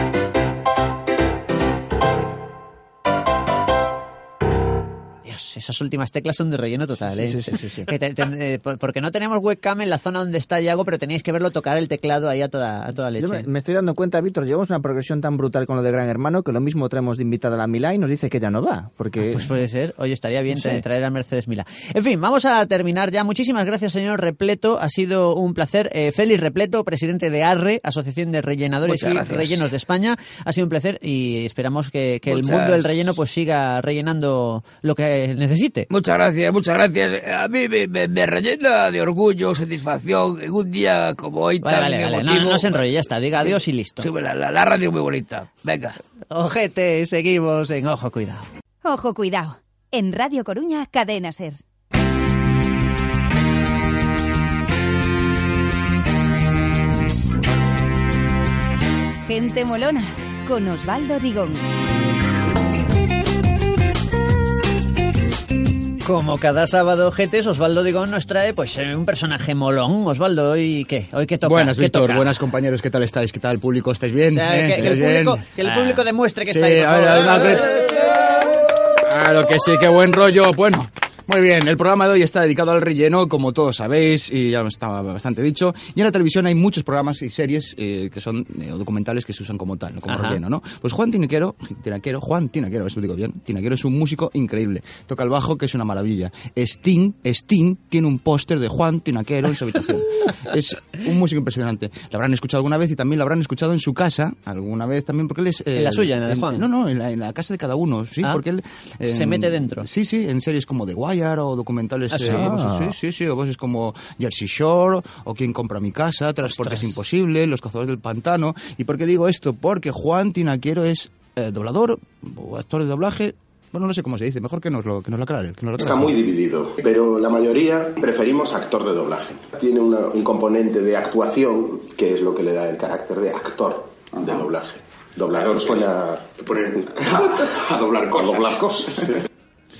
Dios, es Esas últimas teclas son de relleno total, ¿eh? Sí, sí, sí, sí, sí. Que te- te- eh, por- porque no tenemos webcam en la zona donde está Yago, pero tenéis que verlo tocar el teclado ahí a toda, a toda leche. Yo me, me estoy dando cuenta, Víctor, llevamos una progresión tan brutal con lo de Gran Hermano que lo mismo traemos de invitada a la Milá y nos dice que ya no va. Porque... Pues puede ser. Oye, estaría bien No sé. tra- traer a Mercedes Mila. En fin, vamos a terminar ya. Muchísimas gracias, señor Repleto. Ha sido un placer. Eh, Félix Repleto, presidente de ARRE, Asociación de Rellenadores Muchas y gracias. Rellenos de España. Ha sido un placer y esperamos que, que el Muchas- mundo del relleno pues siga rellenando lo que necesite. Muchas gracias, muchas gracias. A mí me, me- me rellena de orgullo, satisfacción. en Un día como hoy Vale, tan vale, vale. No, emotivo. no se enrolle, ya está. Diga adiós y listo. Sí, la, la- la radio es muy bonita. Venga. Ojete, seguimos en Ojo Cuidado. Ojo, cuidado. En Radio Coruña, Cadena Ser. Gente molona con Osvaldo Rigón. Como cada sábado, Ojetes, Osvaldo Digón nos trae pues eh, un personaje molón. Osvaldo, ¿hoy qué? ¿Hoy qué toca? Buenas, ¿Qué Víctor. toca? Buenas, compañeros. ¿Qué tal estáis? ¿Qué tal, público? ¿Estáis O bien? sea, ¿Eh? que, que el ¿Estáis público, bien? Ah. que el público demuestre que Sí, está ahí. por a ver, favor. a ver, Claro que sí, qué buen rollo. Bueno, muy bien, el programa de hoy está dedicado al relleno, como todos sabéis, y ya está bastante dicho. Y en la televisión hay muchos programas y series eh, que son eh, documentales que se usan como tal, no como Ajá. relleno, ¿no? Pues Juan Tinaquero, Tinaquero, Juan Tinaquero, a ver si lo digo bien, Tinaquero es un músico increíble. Toca el bajo, que es una maravilla. Sting, Sting tiene un póster de Juan Tinaquero en su habitación. es un músico impresionante. Lo habrán escuchado alguna vez y también lo habrán escuchado en su casa, alguna vez también, porque él es... eh, En la el- suya, en la de el- Juan. No, no, en la, en la casa de cada uno, sí, Ah. porque él... Se en- mete dentro. Sí, sí, en series como The Wire o documentales. Ah, eh, sí. como esas, Ah. sí, sí, sí, o cosas como Jersey Shore o Quién compra mi casa, Transportes Ostras. imposible, Los cazadores del pantano. ¿Y por qué digo esto? Porque Juan Tinaquiero es eh, doblador o actor de doblaje. Bueno, no sé cómo se dice, mejor que nos lo, que nos lo aclare. Que nos lo Está aclare. muy dividido, pero la mayoría preferimos actor de doblaje. Tiene una- un componente de actuación que es lo que le da el carácter de actor de doblaje. Doblador suena pues, a, doblar cosas.